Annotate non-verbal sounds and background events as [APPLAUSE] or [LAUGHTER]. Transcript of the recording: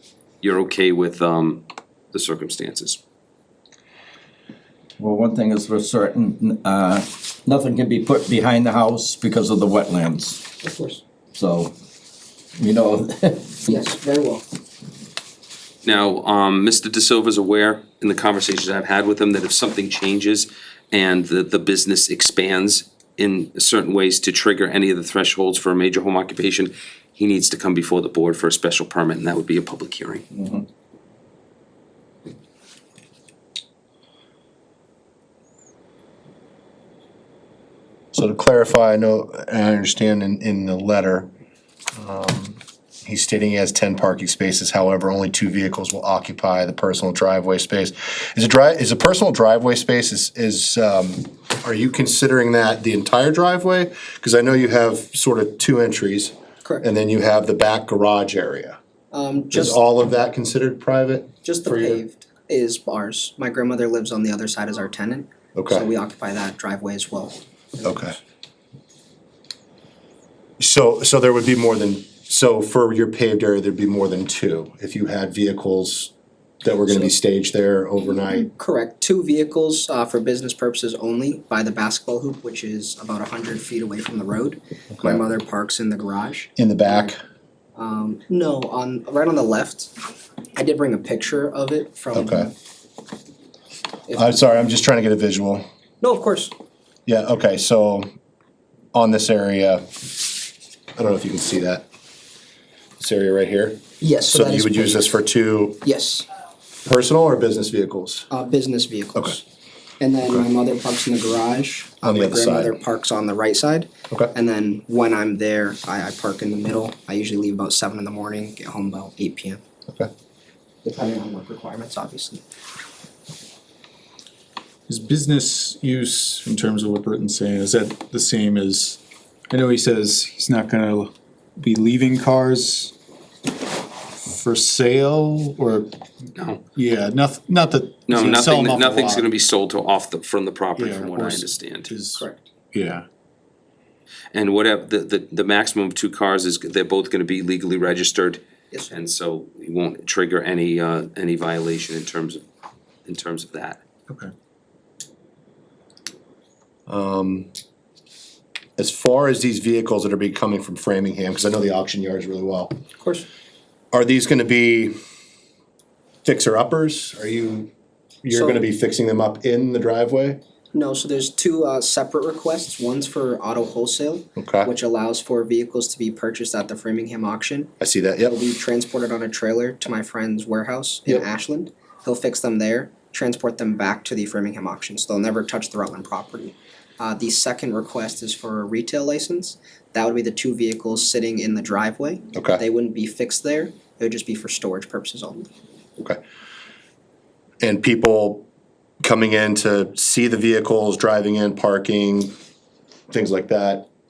you're okay with um, the circumstances. Well, one thing is for certain, uh, nothing can be put behind the house because of the wetlands, Of course, so, you know, [LAUGHS] yes, very well. Now, um, Mr. De Silva's aware in the conversations I've had with him that if something changes and the, the business expands in certain ways to trigger any of the thresholds for a major home occupation, he needs to come before the board for a special permit, and that would be a public hearing. So to clarify, I know, and I understand in, in the letter, um, he's stating he has ten parking spaces, however, only two vehicles will occupy the personal driveway space. Is a dri, is a personal driveway space is, is, um, are you considering that the entire driveway? Cause I know you have sort of two entries. Correct. And then you have the back garage area. Um, Is just, all of that considered private? just the for your- paved is ours. My grandmother lives on the other side as our tenant. So we Okay, occupy that driveway as well. okay. So, so there would be more than, so for your paved area, there'd be more than two, if you had vehicles that were gonna be staged there overnight? Correct, two vehicles, uh, for business purposes only by the basketball hoop, which is about a hundred feet away from the road. My Okay. mother parks in the garage. In the back? Um, no, on, right on the left. I did bring a picture of it from. Okay. I'm sorry, I'm just trying to get a visual. No, of course, Yeah, okay, so on this area, I don't know if you can see that. This area right here, yes, so so that you is. would use this for two Yes, personal or business vehicles? uh, business vehicles. And then my mother parks in the garage. On the My other side. grandmother parks on the right side. Okay. And then when I'm there, I, I park in the middle. I usually leave about seven in the morning, get home about eight PM, Okay. depending on work requirements, obviously. Is business use, in terms of what Burton's saying, is that the same as, I know he says he's not gonna be leaving cars for sale or, No, yeah, not, not that. no, he's gonna sell nothing, them off the nothing's lot. gonna be sold to off the, from the property, Yeah, from of what I course. understand. Is- Correct. Yeah, And whatever, the, the, the maximum of two cars is, they're both gonna be legally registered. Yes, sir. And so it won't trigger any, uh, any violation in terms of, in terms of that. okay. Um, as far as these vehicles that are be coming from Framingham, because I know the auction yards really well, of course. are these gonna be fixer uppers? Are you, you're So- gonna be fixing them up in the driveway? No, so there's two uh, separate requests. One's for auto wholesale, Okay, which allows for vehicles to be purchased at the Framingham auction. I see that, yep, They'll be transported on a trailer to my friend's warehouse in Yep. Ashland. He'll fix them there, transport them back to the Framingham auction, so they'll never touch the Rutland property. Uh, the second request is for a retail license. That would be the two vehicles sitting in the driveway. okay, They wouldn't be fixed there. It would just be for storage purposes only. okay. And people coming in to see the vehicles, driving in, parking, things like that?